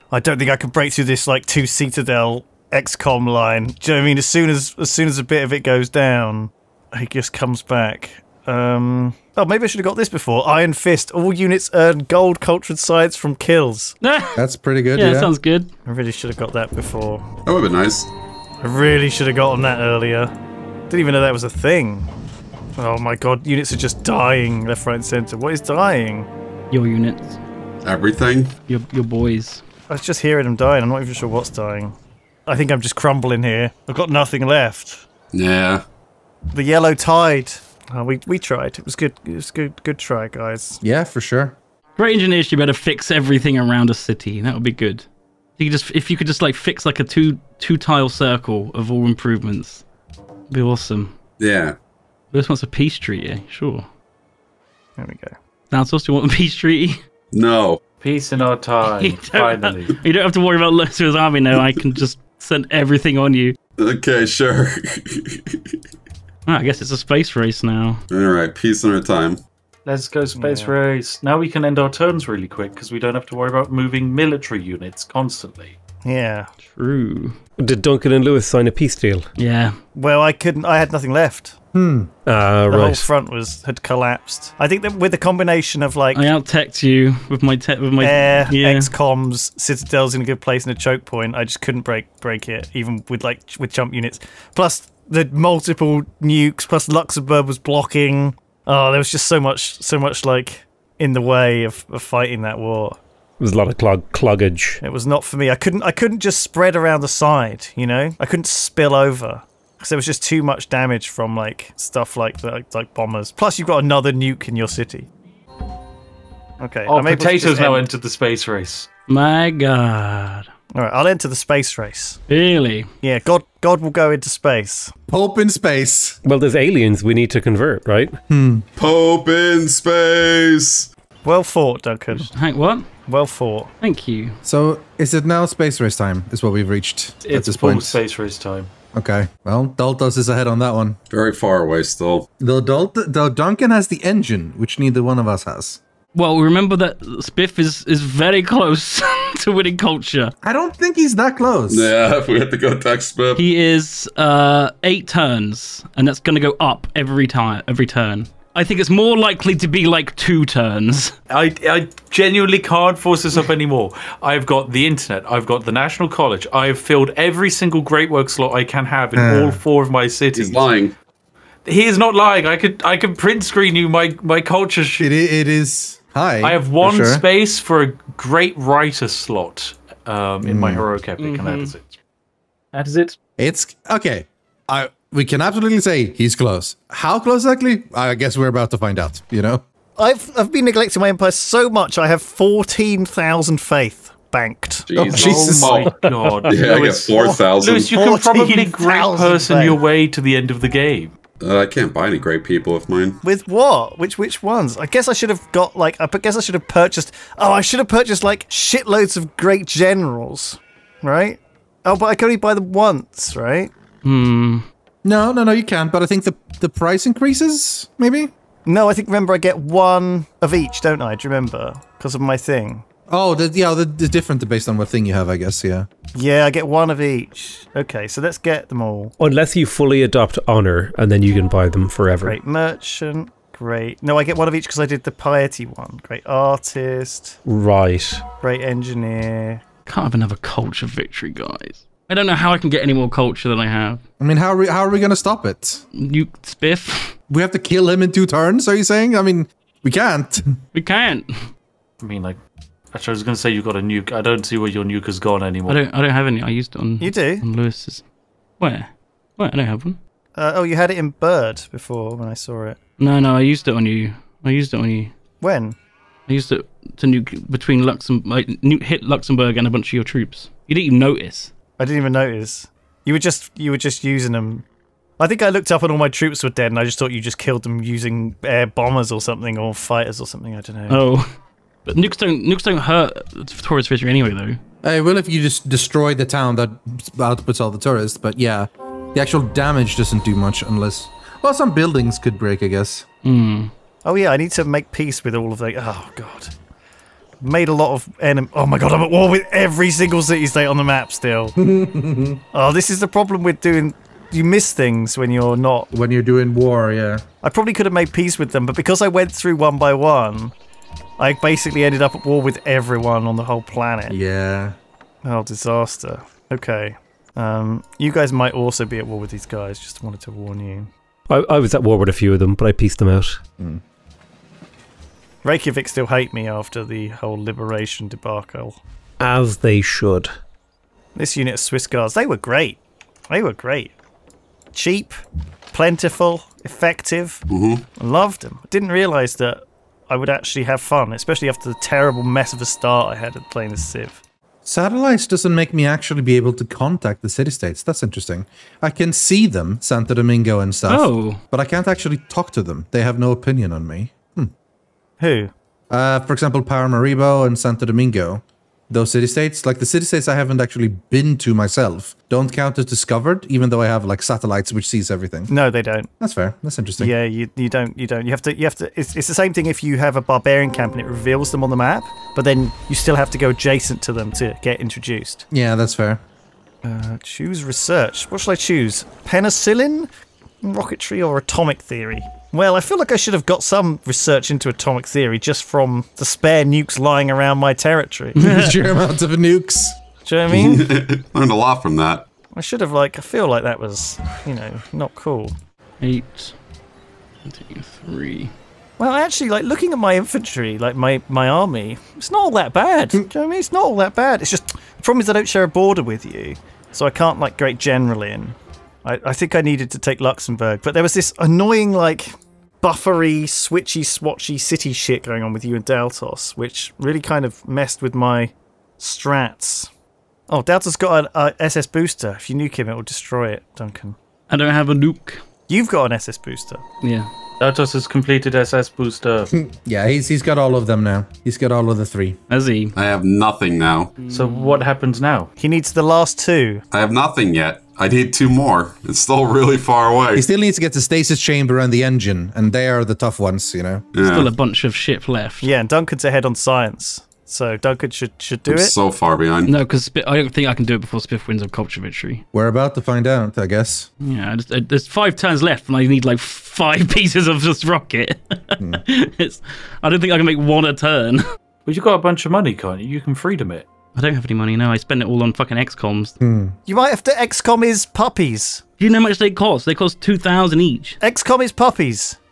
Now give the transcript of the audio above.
I don't think I can break through this like two citadel XCOM line. Do you know what I mean? As soon as as soon as a bit of it goes down, he just comes back. Um. Oh, maybe I should have got this before. Iron Fist. All units earn gold cultured sides from kills. That's pretty good. that Yeah, sounds good. I really should have got that before. That would have been nice. I really should have gotten that earlier. Didn't even know that was a thing. Oh my god, units are just dying left, right, and centre. What is dying? Your units, Everything. your your boys. I was just hearing them dying. I'm not even sure what's dying. I think I'm just crumbling here. I've got nothing left. Yeah. The yellow tide. Oh, we we tried. It was good. It was good. Good try, guys. yeah, for sure. Great engineers should be able to fix everything around a city. That would be good. You could just if you could just like fix like a two two tile circle of all improvements. It'd be awesome. Yeah. This wants a peace treaty, eh? sure. There we go. Santos, do you want a peace treaty? No. Peace in our time. don't- Finally. You don't have to worry about Luxor's army now. I can just send everything on you. Okay, sure. Ah, I guess it's a space race now. All right, peace in our time. Let's go space race. Now we can end our turns really quick because we don't have to worry about moving military units constantly. Yeah. True. Did Duncan and Lewis sign a peace deal? Yeah. Well, I couldn't. I had nothing left. Ah, The whole front was had collapsed. I think that with the combination of like I out teched you with my te- with my air, yeah. XComs, Citadel's in a good place and a choke point. I just couldn't break break it, even with like with jump units. Plus the multiple nukes. Plus Luxembourg was blocking. Oh, there was just so much, so much like in the way of, of fighting that war. There's a lot of clog- cloggage. It was not for me. I couldn't. I couldn't just spread around the side. You know, I couldn't spill over because there was just too much damage from like stuff like like, like bombers. Plus, you've got another nuke in your city. Okay. Oh, I'm able potatoes now end- entered the space race. My God. All right, I'll enter the space race. Really? Yeah, God, God will go into space. Pope in space. Well, there's aliens we need to convert, right? Hmm. Pope in space. Well fought, Duncan. Hank, what? Well fought. Thank you. So is it now space race time? Is what we've reached at this full point. space race time. Okay. Well, Daltos is ahead on that one. Very far away still. Though, Dalt- though Duncan has the engine, which neither one of us has. Well, remember that Spiff is is very close to winning culture. I don't think he's that close. Yeah, we have to go text Spiff. He is uh eight turns, and that's going to go up every time, every turn. I think it's more likely to be like two turns. I, I genuinely can't force this up anymore. I've got the internet. I've got the National College. I've filled every single Great Work slot I can have in Uh. all four of my cities. He's lying. He is not lying. I could I could print screen you my my culture. Sh- It, it is high. I have for one sure. space for a great writer slot um, in my heroic epic, and that is it. That is it. It's okay. I we can absolutely say he's close. How close exactly? I guess we're about to find out. You know. I've I've been neglecting my empire so much. I have fourteen thousand faith banked. Jesus. Jesus. Oh my god. Yeah, I get 4,000. Lewis, you can probably great 14,000 person your way to the end of the game. Uh, I can't buy any great people with mine. With what? Which which ones? I guess I should have got like I guess I should have purchased. Oh, I should have purchased like shitloads of great generals, right? Oh, but I can only buy them once, right? Hmm. No, no, no. You can, but I think the the price increases. Maybe. No, I think remember I get one of each, don't I? Do you remember? Because of my thing. Oh, the, yeah, the, the different based on what thing you have, I guess. Yeah. Yeah, I get one of each. Okay, so let's get them all. Unless you fully adopt honor, and then you can buy them forever. Great merchant. Great. No, I get one of each because I did the piety one. Great artist. Right. Great engineer. Can't have another culture victory, guys. I don't know how I can get any more culture than I have. I mean, how are we, how are we gonna stop it? You Spiff. We have to kill him in two turns. Are you saying? I mean, we can't. We can't. I mean, like, actually, I was going to say you got a nuke. I don't see where your nuke has gone anymore. I don't. I don't have any. I used it on. You do? on Lewis's. Where? Where? I don't have one. Uh, oh, you had it in Bird before when I saw it. No, no. I used it on you. I used it on you. When? I used it to nuke between Luxembourg. Like, nuke hit Luxembourg and a bunch of your troops. You didn't even notice. I didn't even notice. You were just you were just using them. I think I looked up and all my troops were dead, and I just thought you just killed them using air bombers or something, or fighters or something. I don't know. Oh, but nukes don't nukes don't hurt tourist fishery anyway, though. Hey, well, if you just destroy the town that outputs all the tourists, but yeah, the actual damage doesn't do much unless. Well, some buildings could break, I guess. Hmm. Oh yeah, I need to make peace with all of the. Oh god, made a lot of enemy. Oh my god, I'm at war with every single city state on the map still. oh, this is the problem with doing. You miss things when you're not. When you're doing war, yeah. I probably could have made peace with them, but because I went through one by one, I basically ended up at war with everyone on the whole planet. Yeah. Oh, disaster. Okay. Um, you guys might also be at war with these guys. Just wanted to warn you. I, I was at war with a few of them, but I pieced them out. Reykjavik still hate me after the whole liberation debacle. As they should. This unit of Swiss Guards, they were great. They were great. Cheap, plentiful, effective. Mhm. I loved them. I didn't realise that I would actually have fun, especially after the terrible mess of a start I had at playing the Civ. Satellites doesn't make me actually be able to contact the city states. That's interesting. I can see them, Santo Domingo and stuff. Oh. But I can't actually talk to them. They have no opinion on me. Who? Uh, for example, Paramaribo and Santo Domingo. Those city states, like the city states I haven't actually been to myself, don't count as discovered, even though I have like satellites which sees everything. No, they don't. That's fair. That's interesting. Yeah, you you don't you don't you have to you have to. It's, it's the same thing if you have a barbarian camp and it reveals them on the map, but then you still have to go adjacent to them to get introduced. Yeah, that's fair. Uh, choose research. What should I choose? Penicillin, rocketry, or atomic theory? Well, I feel like I should have got some research into atomic theory just from the spare nukes lying around my territory. Do The sheer amount of nukes. you know what I mean? Learned a lot from that. I should have like. I feel like that was, you know, not cool. Eight, two, three. Well, actually, like looking at my infantry, like my my army, it's not all that bad. Do you know what I mean? It's not all that bad. It's just the problem is I don't share a border with you, so I can't like great general in. I, I think I needed to take Luxembourg, but there was this annoying like buffery, switchy, swatchy city shit going on with you and Daltos, which really kind of messed with my strats. Oh, Delta's got an uh, SS booster. If you nuke him, it will destroy it, Duncan. I don't have a nuke. You've got an SS booster. Yeah. Daltos has completed SS booster. Yeah, he's he's got all of them now. He's got all of the three. Has he? I have nothing now. so what happens now? He needs the last two. I have nothing yet. I need two more. It's still really far away. He still needs to get the stasis chamber and the engine, and they are the tough ones, you know. Yeah. Still a bunch of ship left. Yeah, and Duncan's ahead on science, so Duncan should should do I'm it. so far behind. No, because I don't think I can do it before Spiff wins a culture victory. We're about to find out, I guess. Yeah, I just, I, there's five turns left, and I need like five pieces of this rocket. Hmm. it's, I don't think I can make one a turn. But you've got a bunch of money, can't you? You can freedom it. I don't have any money now. I spend it all on fucking XComs. You might have to XCOM his puppies. Do you know how much they cost? They cost two thousand each. XCOM his puppies.